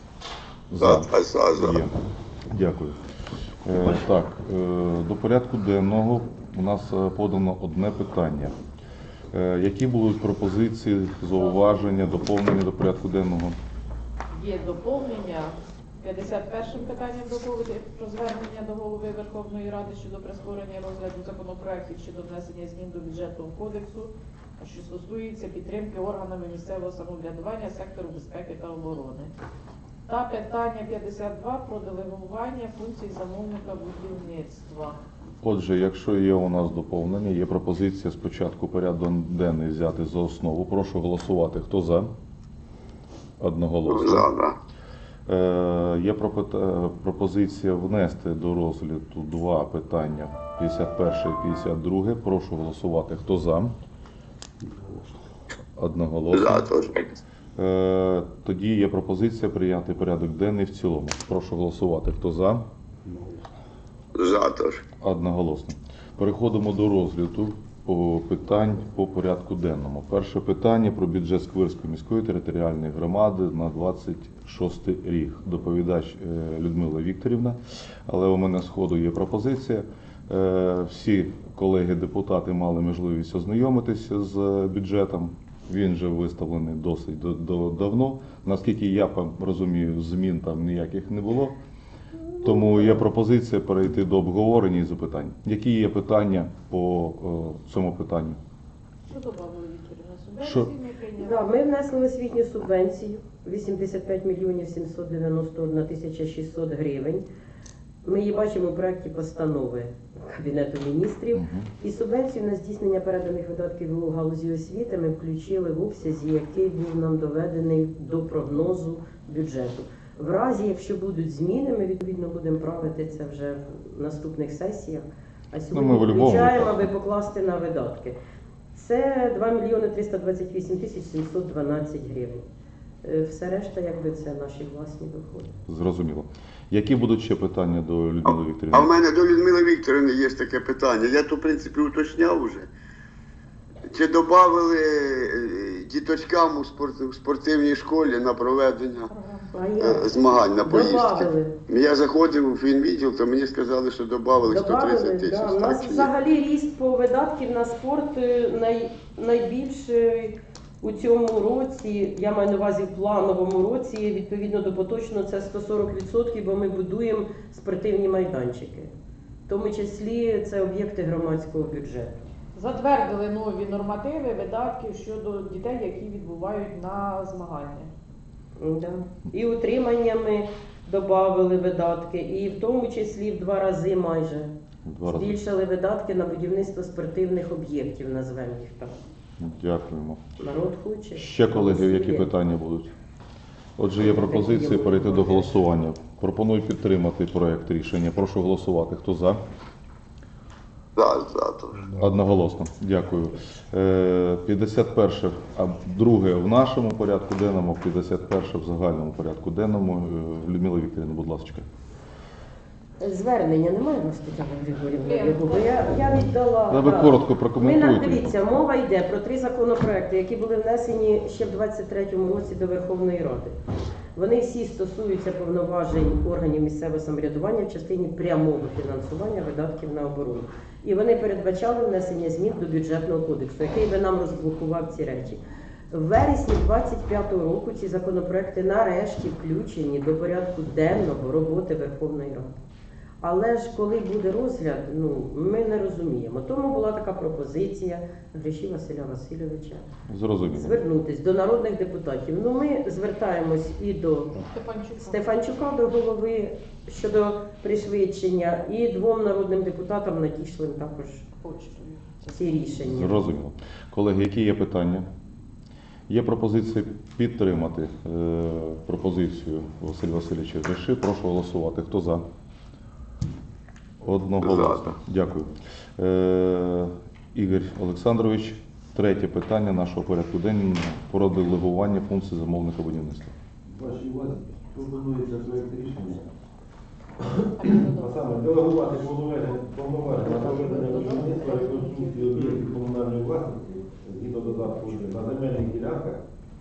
За, за, за, за. Є. Дякую. Е, так, е, до порядку денного у нас е, подано одне питання. Е, які будуть пропозиції, зауваження, доповнення до порядку денного? Є доповнення 51 питанням доповіді про звернення до голови Верховної Ради щодо прискорення розгляду законопроектів щодо внесення змін до бюджетного кодексу, що стосується підтримки органами місцевого самоврядування сектору безпеки та оборони. Та питання 52 про делегування функцій замовника будівництва. Отже, якщо є у нас доповнення, є пропозиція спочатку порядок денний взяти за основу. Прошу голосувати. Хто за? Одноголосно. За, да. Е, Є пропота- пропозиція внести до розгляду два питання 51 і 52. Прошу голосувати. Хто за? Одноголосно. За. Е, Тоді є пропозиція прийняти порядок денний в цілому. Прошу голосувати. Хто за? За теж. Одноголосно. Переходимо до розгляду питань по порядку денному. Перше питання про бюджет Сквирської міської територіальної громади на 26 рік. Доповідач е, Людмила Вікторівна. Але у мене з ходу є пропозиція. Е, Всі колеги-депутати мали можливість ознайомитися з бюджетом. Він вже виставлений досить до- до- давно. Наскільки я розумію, змін там ніяких не було. Тому є пропозиція перейти до обговорення і запитань. Які є питання по е, цьому питанню? Що додали Вікторівна? Що? Субвенції ми прийняли. Да, ми внесли освітню субвенцію 85 мільйонів 791 тисяча 600 гривень. Ми її бачимо в проєкті постанови Кабінету міністрів. Мгм. І субвенцію на здійснення переданих видатків у галузі освіти ми включили в обсязі, який був нам доведений до прогнозу бюджету. В разі, якщо будуть зміни, ми відповідно будемо правити це вже в наступних сесіях. А сьогодні Ну, ми в-любому включаємо, аби покласти на видатки. Це 2 мільйони 328 тисяч 712 гривень. Е, Все решта, якби це наші власні доходи. Зрозуміло. Які будуть ще питання до Людмили А в мене до Людмили Вікторівни є таке питання. Я то, в принципі, уточняв уже. Чи додали діточкам у спорт- у спортивній школі на проведення е, змагань на поїздки? добавили. Я заходив у фінвідділ, то мені сказали, що додали 130 тисяч. да. У так нас чи ні? взагалі ріст по видатків на спорт е, най, найбільший у цьому році. Я маю на увазі в плановому році. Відповідно до поточного це 140%, бо ми будуємо спортивні майданчики. В тому числі це об'єкти громадського бюджету. Затвердили нові нормативи видатків щодо дітей, які відбувають на змагання. Да. І утриманнями додали видатки, і в тому числі в два рази майже Два рази. збільшили видатки на будівництво спортивних об'єктів, назвемо їх так. Дякуємо. Народ хоче. Ще колеги, які Голосує. питання будуть? Отже, є пропозиція перейти до голосування. Пропоную підтримати проект рішення. Прошу голосувати. Хто за? За, за. Одноголосно. Дякую. Е, 51, а друге в нашому порядку денному, 51 в загальному порядку денному. Е, Людмила Вікторівна, будь ласка. Звернення немає у вас Тетяна Григорівна? Бо я, я віддала. Та ви да. коротко Ми прокоментуйте. дивіться, мова йде про три законопроекти, які були внесені ще в 23-му році до Верховної Ради. Вони всі стосуються повноважень органів місцевого самоврядування в частині прямого фінансування видатків на оборону. І вони передбачали внесення змін до бюджетного кодексу, який би нам розблокував ці речі. В вересні 25-го року ці законопроекти нарешті включені до порядку денного роботи Верховної Ради. Але ж коли буде розгляд, ну ми не розуміємо. Тому була така пропозиція Гриші Василя Васильовича Зрозуміло. звернутися до народних депутатів. Ну ми звертаємось і до Стефанчук. Стефанчука до голови щодо пришвидшення, і двом народним депутатам надійшли також ці рішення. Зрозуміло. Колеги, які є питання? Є пропозиція підтримати е, пропозицію Василя Васильовича Гриши. Прошу голосувати. Хто за? Одноголосно. Дякую. Е, Ігор Олександрович, третє питання нашого порядку денного про делегування функцій замовника будівництва. Вашій увазі пропонується проєкт рішення. А саме делегувати повноваження на проведення будівництва реконструкції об'єктів комунальної власності згідно додатку на земельних ділянках